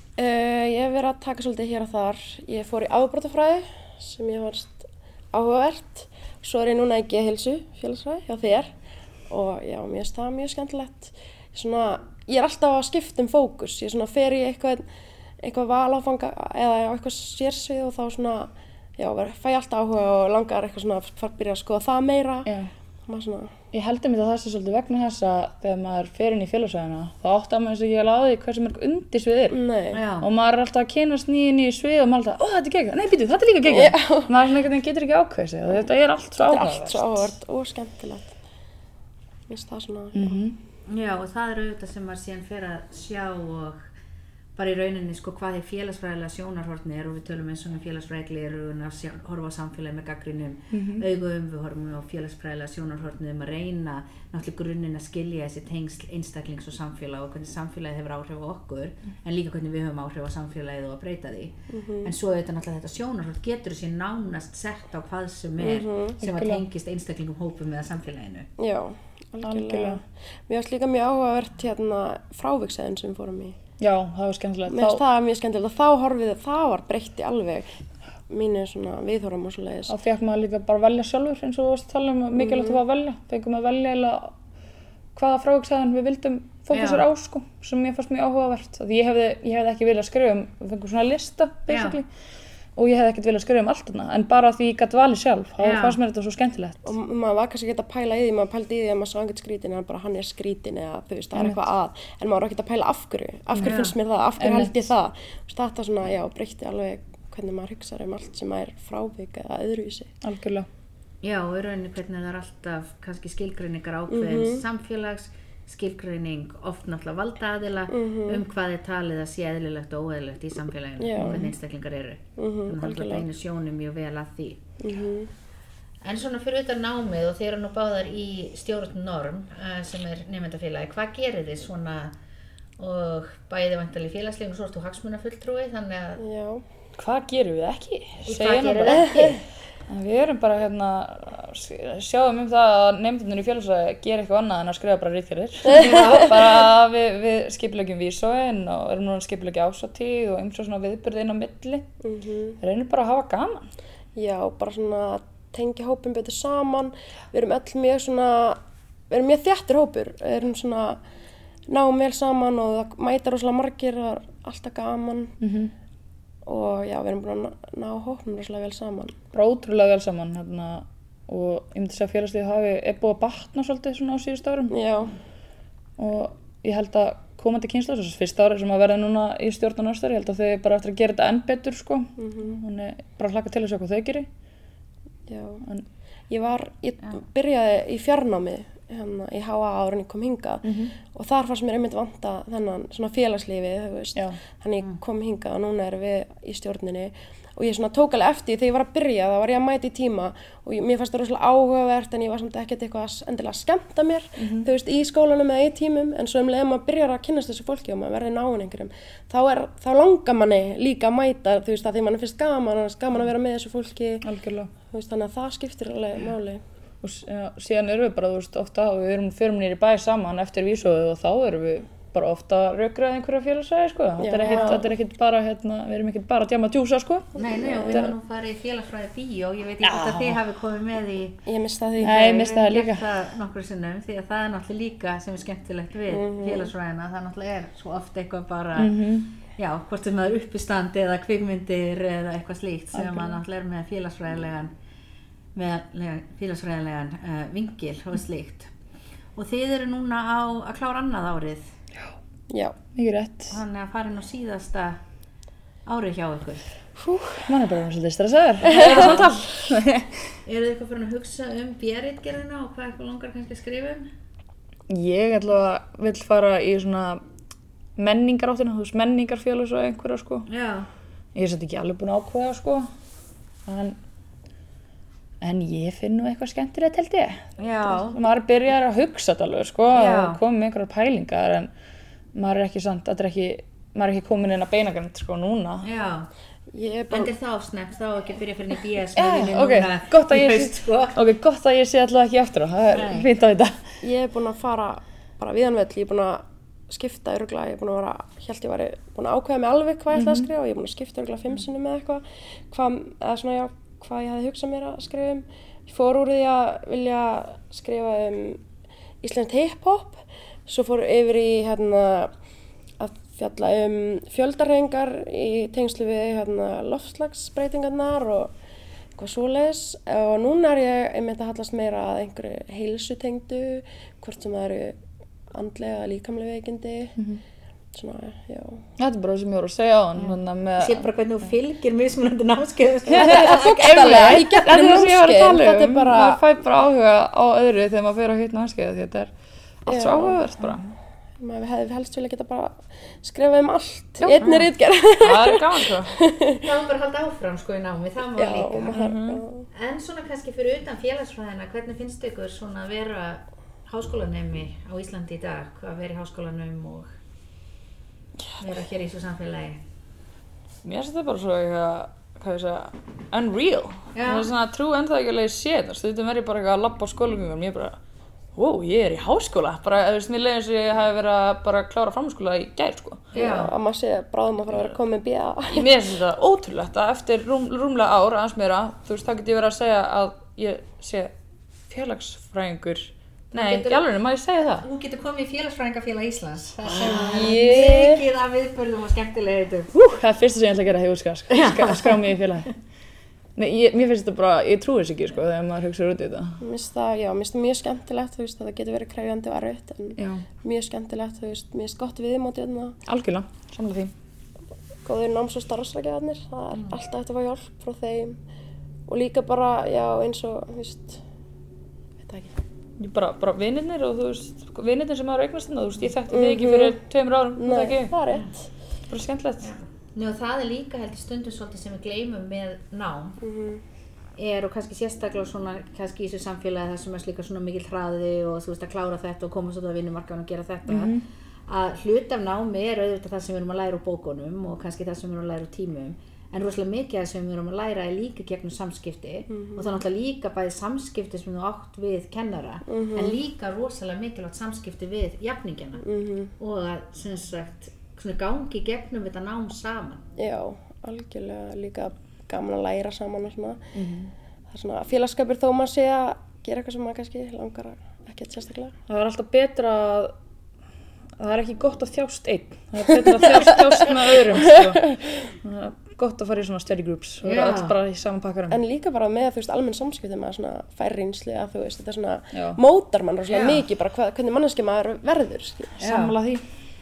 Uh, ég hef verið að taka svolítið hér og þar. Ég fór í afbrotafræði sem ég fannst áhugavert. Svo er ég núna í geðhilsu félagsfræði hjá þér og já, mér finnst það mjög skemmtilegt. Ég, svona, ég er alltaf að skipta um fókus. Ég svona fer í eitthvað, eitthvað valáfanga eða á eitthvað sérsvið og þá svona, já, ver- fæ ég alltaf áhuga og langar eitthvað svona að fara að byrja að skoða það meira. Já. Maður svona, Ég heldur mér að það sé svolítið vegna þess að þegar maður fer inn í félagsvæðina þá áttar maður sig ekki alveg á því hversu mörg undisvið er. nei. Já. og maður er alltaf að kynast nýju nýju svið og maður er alltaf, ó þetta er geggjað, nei býtu, þetta er líka geggjað maður er svona einhvern veginn getur ekki ákveð sig og þetta er allt svo Þetta er allt ákveð svo áhugavert og skemmtilegt. Mér finnst það svona, já. Já, og það eru auðvitað sem maður síðan fer að sjá og bara í rauninni sko hvað er félagsfræðilega sjónarhortni er og við tölum eins og um félagsfræðilega eru að sjá, horfa á samfélagi með gaggrinum augum, við horfum á félagsfræðilega sjónarhortni um að reyna náttúrulega grunninn að skilja þessi tengsl einstaklings og samfélag og hvernig samfélagið hefur áhrif á okkur en líka hvernig við höfum áhrif á samfélagið og að breyta því en svo auðvitað náttúrulega þetta sjónarhort getur sér nánast sett á hvað sem er sem að tengist einstaklingum hópum eða samfélaginu Já, algjörlega. Algjörlega. Mér varst líka mjög áhugavert hérna fráviksæðin sem við fórum í. já, það var skemmtilegt Mér finnst þá, það mjög skemmtilegt og þá horfið það var breytti alveg mínu svona viðhorfum og svo leiðis. þá fekk maður líka bara að velja sjálfur eins og þú varst að tala um, að mikilvægt að fá að velja fengum að velja eiginlega hvaða fráviksæðan við vildum fókusar Já. á sko, sem mér fannst mjög áhugavert Af því ég hefði, ég hefði ekki viljað skrifa um við fengum svona lista, basically og ég hefði ekkert viljað skrifa um allt þarna en bara af því ég gætt valið sjálf, þá Já. fannst mér þetta svo skemmtilegt Og maður var kannski ekki að pæla í því, maður pældi í því að maður sá einhvern skrítin en bara hann er skrítin eða þú veist, það er eitthvað að. En maður var ekki að pæla af hverju, af hverju finnst mér það, af hverju held ég það. Þú veist, Þetta svona, já, breytti alveg hvernig maður hugsa um allt sem er frávik eða öðruvísi. algjörlega Já, og í rauninni hvernig það er alltaf kannski skilgreiningar ákveðins samfélags, skilgreining oft náttúrulega valdaðila um hvað er talið að sé eðlilegt og óeðlilegt í samfélaginu Já. og hvernig einstaklingar eru. Þannig að það er alltaf einu sjónum mjög vel að því. En svona fyrir utan námið og þeir eru nú báðar í stjórn norm uh, sem er nefndafélagi, hvað gerir þið svona og bæði vantali félagslegum og svo ertu hagsmunafulltrúi þannig að Já, Hvað gerum við ekki? Hvað Segjum gerum bara. við ekki? En Við erum bara hérna, sjáum um það að nefndunir í félagsræði gera eitthvað annað en að skrifa bara rítgerðir. bara við, við skipilegjum vísóin og erum núna skipilegja ásatíð og eins og svona viðbyrði inn á milli. Mm mhm. Reynum bara að hafa gaman. já, bara svona að tengja hópin betur saman. Við erum öll mjög svona, við erum mjög þjættir hópur. Við erum svona, náum vel saman og það mæta rosalega margir og það er alltaf gaman. Mhm. Og já, við erum búin að ná- ná hópin rosalega vel saman. Bara ótrúlega vel saman hérna og ég myndi segja að félagslífið hafi er búið að batna svolítið svona á síðustu árum Já, og ég held að komandi kynslu, þessu fyrsta ári sem að verða núna í stjórnum næstar, ég held að þau bara eftir að gera þetta enn betur sko, mm er bara að hlaka til að sjá hvað þau gerir. já. En- Ég var, ég byrjaði í fjarnámi hérna í HA ára en ég kom hingað Mhm. og þar fannst mér einmitt vanta þennan svona félagslífi, þú veist, Já. Mm. þannig ég kom hingað og núna erum við í stjórninni og ég svona tók alveg eftir því þegar ég var að byrja, þá var ég að mæta í tíma og ég, mér fannst það rosalega áhugavert en ég var samt ekkert eitthvað að s- endilega skemmta mér, Mhm. þú veist, í skólanum eða í tímum en svo um leiðum maður byrjar að kynnast þessu fólki og maður verði náin einhverjum, þá, er, þá langar manni líka að mæta, þú veist, að því mann finnst gaman, annars gaman að vera með þessu fólki, Algjörlega. Þú veist, þannig að það skiptir alveg máli. og s- já, síðan erum við bara, þú veist, ofta og við erum fyrir nýri bæ saman eftir vísóðu og þá erum við bara ofta raukraðið einhverja félagsæði, sko. Þetta er Já. ekkert- þetta er ekkert bara, hérna, við erum ekkert bara að djama djúsa, sko. Nei, nei, og við erum nú farið í félagsfræði bíó, ég veit ekki hvort að þið hafi komið með í Ég mista því. Nei, ég misti það Við höfum líka. gert það nokkru sinnum því að það er náttúrulega líka sem er skemmtilegt við Mhm. félagsfræðina, það náttúrulega er svo oft eitthvað bara, já, hvort sem það er uppistandi eða kvikmyndir eða eitthvað slíkt sem að náttúrulega er með félagsfræðilegan, með lega- félagsfræðilegan uh, vingil og Mhm. slíkt. Og þið eru núna á að klára annað árið, Já. Mikið rétt. þannig að farin á síðasta árið hjá ykkur. Man er bara orðinn svolítið stressaður. Það er samtal. Eru þið eitthvað farin að hugsa um björritgerðina og hvað eitthvað langar kannski að skrifa um? Ég ætla að vil fara í svona menningar áttina, þú veist, menningar félagsæði einhverja, sko. Já, Ég er svolítið ekki alveg búin að ákveða, sko. En, en ég finn nú eitthvað skemmtilegt, held ég. já, maður byrjar að hugsa þetta alveg sko Já. og koma með einhverjar pælingar en maður er ekki samt, þetta er ekki maður er ekki komin inn að beinagrönd sko núna já. Ég er bara, Endir þá snepp, þá ekki byrja fyrir nýtt BS Já, með ok, núna gott að í ég haust, sko. ok, gott að ég sé alltaf ekki aftur á, það er Nei. fínt að þetta ég er búin að fara bara viðanveld, ég er búin að skipta öruglega, ég er búin að vera, ég held ég væri búin að ákveða mig alveg hvað ég ætla að skrifa og ég er búin að skipta öruglega fimm sinnum eða eitthvað, hvað, eða svona já, hvað ég hefði hugsað mér að skrifa um. Ég fór úr því að vilja skrifa um íslenskt hip-hop, svo fór yfir í hérna að fjalla um fjöldarhengar í tengslu við hérna, loftslagsbreytingarnar og eitthvað svoleiðis og núna er ég einmitt að hallast meira að einhverju heilsutengdu, hvort sem það eru andlega, eða líkamlega veikindi, svona, já. þetta er bara það sem ég voru að segja á hann hérna, með, Sér bara hvernig þú fylgir mismunandi námskeið. Einmitt, Bókstaflega, í þetta gegnum er það sem ég var að námskeið, tala um þetta er bara, maður fæ bara áhuga á öðru þegar maður fyrir að hitt námskeið því þetta er allt svo Já. áhugavert bara maður hefði helst vilja geta bara skrifað um allt, í einni rítgerð. það er gaman sko Það var bara að halda áfram sko í námi, það má Já, og líka. maður, En svona kannski fyrir utan félagsfræðina, hvernig finnst ykkur svona að vera háskólanemi á Íslandi í dag? Hvað að vera í háskólanum og vera hér í þessu samfélagi? mér finnst þetta bara svo eitthvað hvað ég segja, unreal Já. það er svona trú en það ekki alveg shit og stundum er ég bara eitthvað að labba á skólagöngunum ég er bara, wow, ég er í háskóla bara, þú veist, mér leiði eins og ég hafi verið að bara klára framskóla í gær, sko já, að maður sé bráðum að fara að vera komin bíða. mér finnst þetta ótrúlegt að eftir rúm, rúmlega ár aðeins meira, þú veist, þá get ég verið að segja að ég sé félagsfræðingur nei, getur- í alveg, má ég segja það? Þú getur komið í félagsfræðingafélag Íslands. Það sem Yeah. er mikið af viðbörðum og skemmtilegitum. Hú, það er fyrsta sem ég ætla að gera þegar ég útskrifast, sko. Skrá- skrá mig í félagi Nei, ég, mér finnst þetta bara, ég trúi þess ekki, sko, þegar maður hugsa út í þetta. Mér finnst það, já, mér finnst það mjög skemmtilegt, þú veist, það getur verið krefjandi og erfitt, en Já. mjög skemmtilegt, þú veist, mér finnst gott viðmótið þarna. Algjörlega, samla því. góðir náms- og starfsrækjaðarnir, það er alltaf hægt að fá hjálp frá þeim og líka bara, já, eins og, þú veist, veit það ekki. Ég bara, bara vinnirnir og þú veist, vinnirnir sem maður eignast hérna, þú veist, ég þekkti þig ekki fyrir tveimur árum, þú Nei, þekki, það er rétt. bara skemmtilegt. Nú, það er líka heldur stundum svolítið sem við gleymum með nám er og kannski sérstaklega svona kannski í þessu samfélagi það sem er slíka svona mikil hraði og þú veist að klára þetta og komast út á vinnumarkaðan og gera þetta að hlut af námi er auðvitað það sem við erum að læra úr bókunum og kannski það sem við erum að læra úr tímum en rosalega mikið af það sem við erum að læra er líka gegnum samskipti og það er náttúrulega líka bæði samskipti sem þú átt við kennara en líka rosalega mikilvægt samskipti við jafningina og að sem sagt svona gangi gegnum þetta nám saman Já, algjörlega líka gaman að læra saman og svona. Það er svona félagskapur þó maður sé að gera eitthvað sem maður kannski langar að ekkert sérstaklega. Það er alltaf betra að það er ekki gott að þjást einn. Það er betra að þjást, þjást með öðrum, sko. Það er gott að fara í svona study groups og vera Já. öll bara í saman pakkarum. En líka bara með þú veist almenn samskipti með svona fær reynslu að þú veist þetta svona Já. mótar mann rosalega Já. mikið bara hvað, hvernig manneski maður verður. skilur. Sammála því.